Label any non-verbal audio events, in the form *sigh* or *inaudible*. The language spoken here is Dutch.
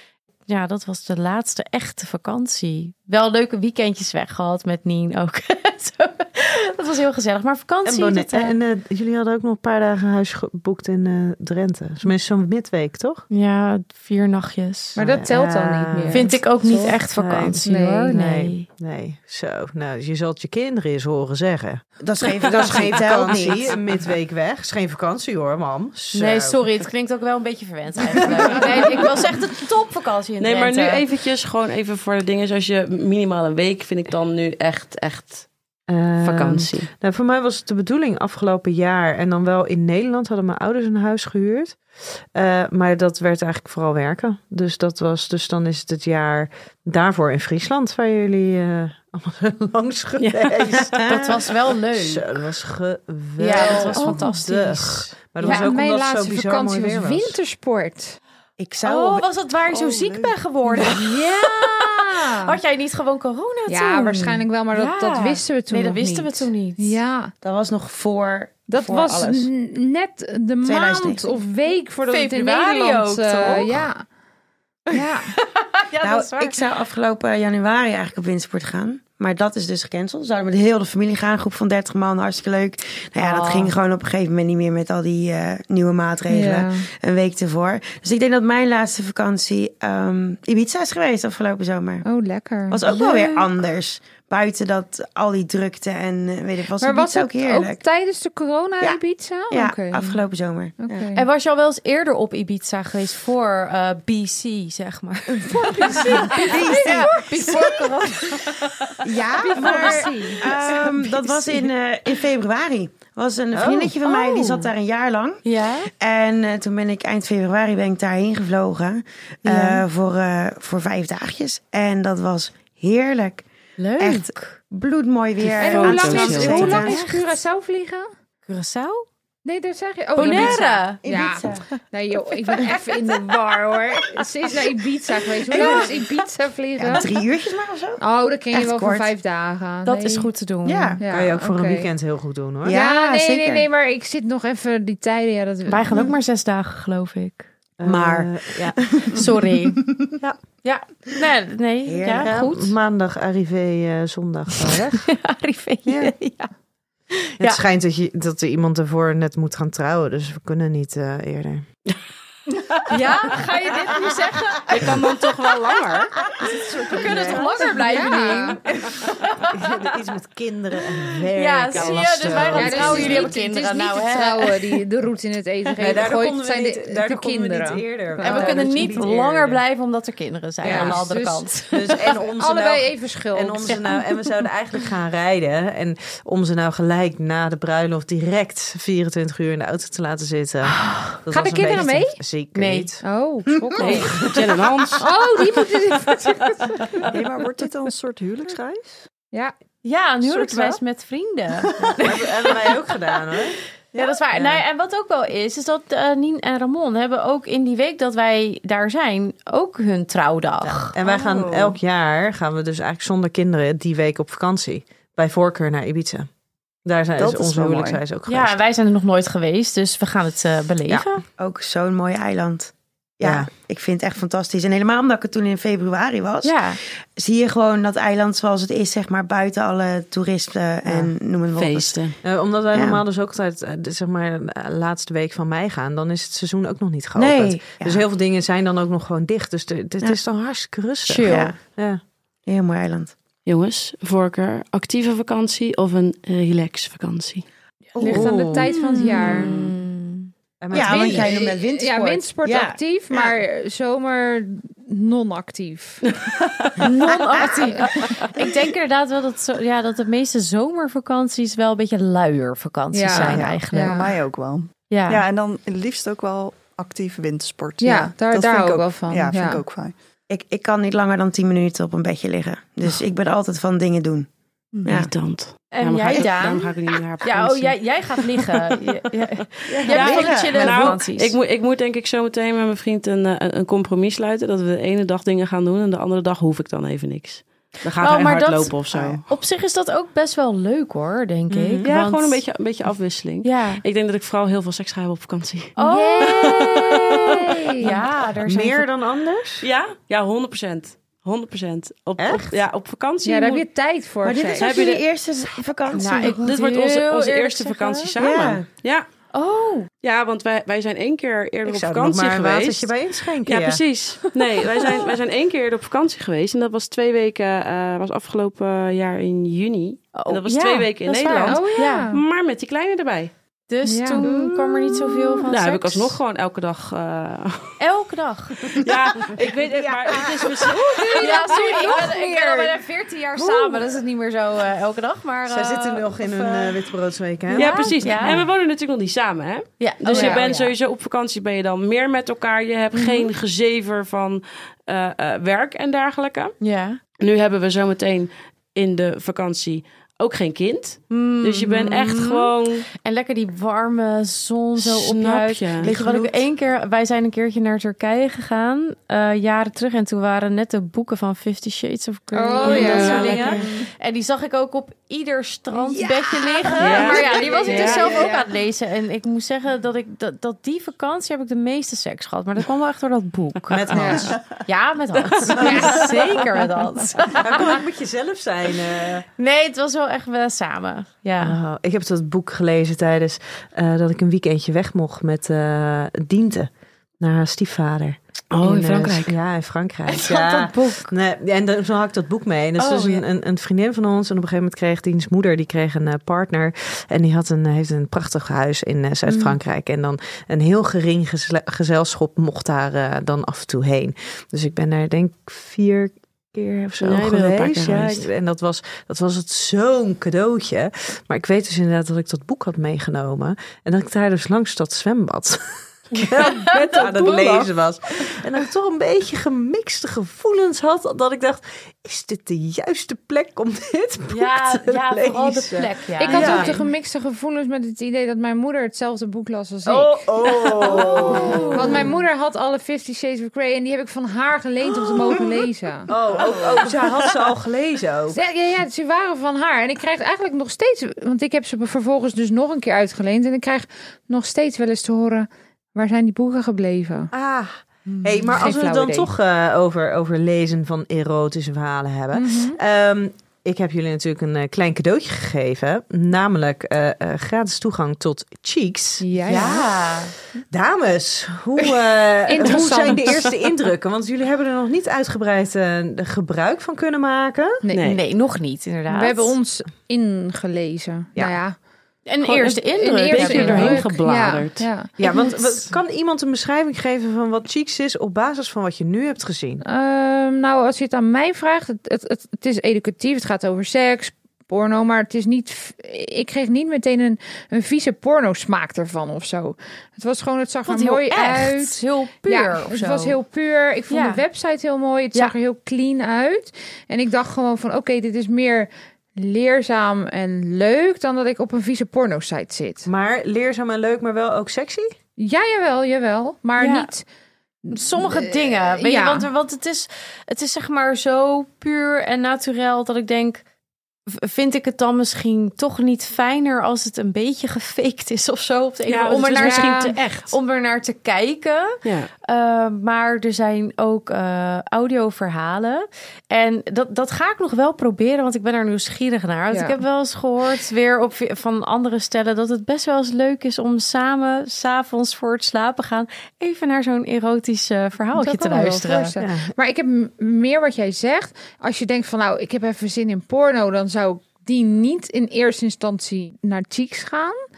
Ja, dat was de laatste echte vakantie. Wel leuke weekendjes weg gehad met Nien ook. *laughs* Zo, dat was heel gezellig. Maar En, vakantie... dat, Bonaire. eh, en eh, jullie hadden ook nog een paar dagen een huis geboekt in eh, Drenthe. Tenminste, zo'n midweek, toch? ja, vier nachtjes. Maar dat telt dan Ja. niet meer. Vind ik ook niet Toch? echt vakantie Nee, hoor. Nee. Nee, zo. Nou, je zult je kinderen eens horen zeggen. Dat is geen, dat *laughs* is geen telt vakantie, niet. een midweek weg. Is geen vakantie hoor, mam. Zo. Nee, sorry, het klinkt ook wel een beetje verwend eigenlijk. *laughs* nee, ik was echt een topvakantie in Nee, maar nu Drenthe. eventjes, gewoon even voor de dingen. Zoals je minimaal een week vind ik dan nu echt, echt Ehm, vakantie. nou, voor mij was het de bedoeling afgelopen jaar. En dan wel in Nederland hadden mijn ouders een huis gehuurd. Eh, maar dat werd eigenlijk vooral werken. Dus dat was, dus dan is het het jaar daarvoor in Friesland. Waar jullie eh, allemaal *laughs* langs geweest. Dat was wel leuk. Zo, dat was geweldig. Ja, dat was fantastisch. Maar dat Ja, was ook mijn omdat het zo laatste bizar vakantie mooi was weer was. wintersport. Ik zou... Oh, was dat waar je zo ziek bent geworden? *laughs* Ja! Had jij niet gewoon corona toen? Ja, waarschijnlijk wel, maar dat, Ja. dat wisten we toen Nee, dat nog wisten niet. we toen niet. Ja, Dat was nog voor... dat voor was alles. n- net de 2019. maand of week voordat het in Februari Nederland... ook, eh, toch? Ja. Ja. ja nou, ik zou afgelopen januari eigenlijk op windsport gaan. Maar dat is dus gecanceld. Zouden we met heel de familie gaan, een groep van 30 man, hartstikke leuk. Nou ja, dat Ah. ging gewoon op een gegeven moment niet meer met al die eh, nieuwe maatregelen. Ja. Een week ervoor. Dus ik denk dat mijn laatste vakantie ehm, Ibiza is geweest afgelopen zomer. Oh, lekker. Was ook wel weer anders. Buiten dat al die drukte en eh, weet ik, was maar Ibiza was het ook heerlijk. ook tijdens de corona Ja. Ibiza? ja, Oké. afgelopen zomer. Oké. En was je al wel eens eerder op Ibiza geweest voor eh, BC, zeg maar? Voor BC? Ja, *laughs* voor *laughs* corona. eh, Ja, maar ehm, dat was in, eh, in februari. was Oh, een vriendinnetje van mij, die zat daar een jaar lang. Ja? En eh, toen ben ik eind februari ben ik daarheen gevlogen eh, voor, eh, voor vijf dagjes. En dat was heerlijk. Leuk. Echt bloedmooi weer. En hoe lang Foto's, is, joh. hoe lang is Echt? Curaçao vliegen? Curaçao? Nee, daar zeg je... Oh, Ibiza. Bonaire. Ja. Nee joh, ik ben even in de war hoor. Ze is naar Ibiza geweest. Hoe lang is Ibiza vliegen? Ja, drie uurtjes maar of zo. Oh, dat ken je Echt wel voor kort. vijf dagen. Dat Nee. is goed te doen. Ja. Ja, Kan je ook voor oké. een weekend heel goed doen hoor. Ja, Ja, nee, nee, zeker. nee, maar ik zit nog even die tijden. Ja, dat... Wij gaan ook maar zes dagen, geloof ik. Eh, Maar- ja. Sorry. ja. ja. Nee, nee. Ja, Heerlijk. goed. *laughs* Maandag arrivé, eh, *laughs* zondag eh, weg. Arrivé. Ja. Ja. Ja. Het schijnt dat, je, dat er iemand ervoor net moet gaan trouwen. Dus we kunnen niet eh, eerder. ja, ga je dit nu zeggen? Ik kan dan toch wel langer. *laughs* We kunnen toch langer blijven, Nien? *laughs* Iets met kinderen en Ja, zie je, dus wij Ja, gaan dus trouwen. het is Jullie hebben niet- kinderen. Het is niet Nou, de hè. trouwen die de roet in het eten geven. gooit, het zijn de, de kinderen. eerder. Dus En we Ja, kunnen dat niet langer blijven omdat er kinderen zijn Ja, aan de andere dus- kant. Dus *laughs* en om ze Allebei nou- even schuld. en, om ze nou, en we zouden eigenlijk gaan rijden. En om ze nou gelijk na de bruiloft direct 24 uur in de auto te laten zitten. dat was de een kinderen beetje te- mee? Zeker Nee. niet. Oh, ik schrok al. Nee, *laughs* Jen en Hans. Oh, die moeten... Hey, maar wordt dit dan een soort huwelijksreis? *laughs* Ja, Ja, een huwelijksreis huwelijksreis met vrienden. Dat hebben, hebben wij ook gedaan hoor. Ja, dat is waar. Nou, en wat ook wel is, is dat eh, Nien en Ramon hebben ook in die week dat wij daar zijn, ook hun trouwdag. En wij gaan Oh. elk jaar, gaan we dus eigenlijk zonder kinderen die week op vakantie. Bij voorkeur naar Ibiza. Daar zijn Dat ze is onze wel huwelijk, mooi. zijn ze ook Ja, en geweest. wij zijn er nog nooit geweest, dus we gaan het eh, beleven. Ook zo'n mooi eiland. Ja, Ja. ik vind het echt fantastisch. En helemaal omdat ik het toen in februari was, Ja. zie je gewoon dat eiland zoals het is, zeg maar, buiten alle toeristen en noem het maar op. feesten. Eh, omdat wij Ja. normaal dus ook altijd, eh, de- zeg maar, de laatste week van mei gaan, dan is het seizoen ook nog niet geopend. Nee, Dus ja. heel veel dingen zijn dan ook nog gewoon dicht. Dus de- dit Ja. is dan hartstikke rustig. Chill. Ja, Ja. heel mooi eiland. Jongens, voorkeur actieve vakantie of een relax vakantie? Ligt aan de Oeh. tijd van het jaar. En met- Ja, want jij Wind- noemt het wintersport. Ja, windsport Ja. actief, maar zomer *laughs* non-actief. Non-actief. ik denk inderdaad wel dat, zo, ja, dat de meeste zomervakanties wel een beetje luiervakanties Ja. zijn Ja. eigenlijk. Voor Ja. mij ook wel. Ja. Ja. en dan het liefst ook wel actief wintersport. Ja, daar- daar dat vind hou ik ik wel van, Ja, vind ja. ik ook fijn. Ik, ik kan niet langer dan 10 minuten op een bedje liggen. Dus ik ben altijd van dingen doen. Ja. Irritant. En ga ik, jij, ook- Daan? daarom ga ik ook niet naar haar op Ja, oh, vakantie. jij, jij gaat liggen. Ja, ja. Jij bent van de liggen. chillen Nou, vakanties. ik, moet, ik moet denk ik zo meteen met mijn vriend een, eh, een, een compromis sluiten. Dat we de ene dag dingen gaan doen en de andere dag hoef ik dan even niks. Dan gaan Oh, we maar dat- hardlopen of zo. Oh, Op zich is dat ook best wel leuk hoor, denk ik. Ja, want- gewoon een beetje, een beetje afwisseling. Ja. Ik denk dat ik vooral heel veel seks ga hebben op *laughs* vakantie. Oh. Yay! Ja, daar zijn Meer dan anders? Ja? Ja, 100 procent. 100 procent. Op, Echt? Op, ja, op vakantie. Dus Ja, daar heb moet- je tijd voor. Maar dit zeg. is ook Heb je jullie de- eerste vakantie. Nou, ik- Dit wordt onze, heel onze eerlijk eerste zeggen. vakantie samen. Ja. Ja. Oh, Ja, want wij, wij zijn één keer eerder Ik op zou er nog vakantie maar een geweest. watertje bij inschenken. Ja, precies. Nee, wij zijn, wij zijn één keer eerder op vakantie geweest. En dat was twee weken, eh, was afgelopen jaar in juni. en dat was Oh, ja, twee weken in dat is waar. Nederland. Oh ja. Maar met die kleine erbij. dus Ja. toen kwam er niet zoveel van. Nou, heb ik Oh, seks. alsnog gewoon elke dag. eh, Elke dag. ja, *laughs* ik weet het, maar het is misschien. Ja, sorry, ik ben, ik ben al bijna 14 jaar samen. Dat is het niet meer zo eh, elke dag. Maar, Zij eh, zitten nog in of, hun eh, eh, wittebroodsweek, hè? Ja, Ja, precies. ja. En we wonen natuurlijk nog niet samen, hè? ja, Dus oh je ja, bent oh ja. sowieso op vakantie ben je dan meer met elkaar. Je hebt Mhm. geen gezever van eh, eh, werk en dergelijke. Ja. Nu hebben we zometeen in de vakantie ook geen kind. Mm. Dus je bent echt gewoon. En lekker die warme zon zo op je Snap huid. je. Weet je wat ik één keer... Wij zijn een keertje naar Turkije gegaan, eh, jaren terug. En toen waren net de boeken van Fifty Shades of Grey. Oh, en ja. Dat soort Ja, dingen. En die zag ik ook op ieder strandbedje liggen. Ja. Maar ja, die was ik Ja, ja, dus zelf ook aan het lezen. En ik moet zeggen dat ik dat, dat die vakantie heb ik de meeste seks gehad. Maar dat kwam wel echt door dat boek. Met Hans. *laughs* Ja, met Hans. Zeker met Hans. Maar kom, ik moet jezelf zijn. eh. Nee, het was wel echt wel samen. Ja. Oh, ik heb dat boek gelezen tijdens eh, dat ik een weekendje weg mocht met eh Diente naar haar stiefvader. Oh, eh, ja, in *laughs* Frankrijk. ja. dat boek. Nee, ja, en dan, zo had ik dat boek mee. En dat is Oh, dus een, ja. een, een vriendin van ons. En op een gegeven moment kreeg diens moeder, die kreeg een eh, partner. En die had een, eh, heeft een prachtig huis in eh, Zuid-Frankrijk. En dan een heel gering gezle- gezelschap mocht daar eh, dan af en toe heen. Dus ik ben daar denk ik vier keer of zo Ja, je bent wel een paar geweest. keer Ja, geweest. ik- en dat was, dat was het zo'n cadeautje. Maar ik weet dus inderdaad dat ik dat boek had meegenomen. En dat ik daar dus langs dat zwembad net aan het lezen was. En dat ik toch een beetje gemixte gevoelens had. Dat ik dacht, is dit de juiste plek om dit boek Ja, te ja lezen? vooral de plek. Ja. Ik had Ja. ook de gemixte gevoelens met het idee dat mijn moeder hetzelfde boek las als ik. Oh. Want mijn moeder had alle Fifty Shades of Grey en die heb ik van haar geleend om te mogen lezen. Oh, oh, oh, ze had ze al gelezen ook. Ja, ja, ja, ze waren van haar. En ik krijg eigenlijk nog steeds, want ik heb ze vervolgens dus nog een keer uitgeleend. En ik krijg nog steeds wel eens te horen, waar zijn die boeken gebleven? Ah. Hey, maar Geen als we het flauw dan idee. Hmm. toch eh, over, over lezen van erotische verhalen hebben. Ehm, ik heb jullie natuurlijk een eh, klein cadeautje gegeven. Namelijk eh, eh, gratis toegang tot Cheeks. Ja, Ja. Dames, hoe, eh, hoe Interessant. zijn de eerste indrukken? Want jullie hebben er nog niet uitgebreid eh, gebruik van kunnen maken. Nee. Nee. nog niet inderdaad. We hebben ons ingelezen. Ja. Nou ja, een Gewoon eerste een- een indruk. eerste Beetje hebben we. doorheen indruk. gebladerd. Ja, ja. Ja, want wat- kan iemand een beschrijving geven van wat Cheeks is op basis van wat je nu hebt gezien? Ehm, nou, als je het aan mij vraagt, het, het, het, het is educatief, het gaat over seks, porno, maar het is niet. f- Ik kreeg niet meteen een, een vieze porno smaak ervan of zo. Het was gewoon, het Ik zag vond er het heel mooi echt. uit. Heel puur. ja, of het zo. was heel puur. Ik vond Ja. de website heel mooi. Het Ja. zag er heel clean uit. En ik dacht gewoon van, oké, dit is meer leerzaam en leuk dan dat ik op een vieze porno site zit. Maar leerzaam en leuk, maar wel ook sexy? Ja, jawel, jawel, maar Ja. niet. Sommige Eh, dingen. Weet ja. je, want, er- want het, is, het is zeg maar zo puur en naturel dat ik denk... v- vind ik het dan misschien toch niet fijner als het een beetje gefaked is of zo. Op de ene Ja, om, want er het naar, is misschien misschien te, te echt. om er naar te kijken. Ja. Eh, maar er zijn ook eh, audioverhalen. En dat, dat ga ik nog wel proberen, want ik ben er nieuwsgierig naar. Want Ja. ik heb wel eens gehoord weer op, van andere stellen dat het best wel eens leuk is om samen, s'avonds voor het slapen gaan, even naar zo'n erotisch eh, verhaaltje Dat te kan ik me wel luisteren. voorstellen. Maar ik heb m- meer wat jij zegt. Als je denkt van nou, ik heb even zin in porno, dan zou ik die niet in eerste instantie naar Cheeks gaan.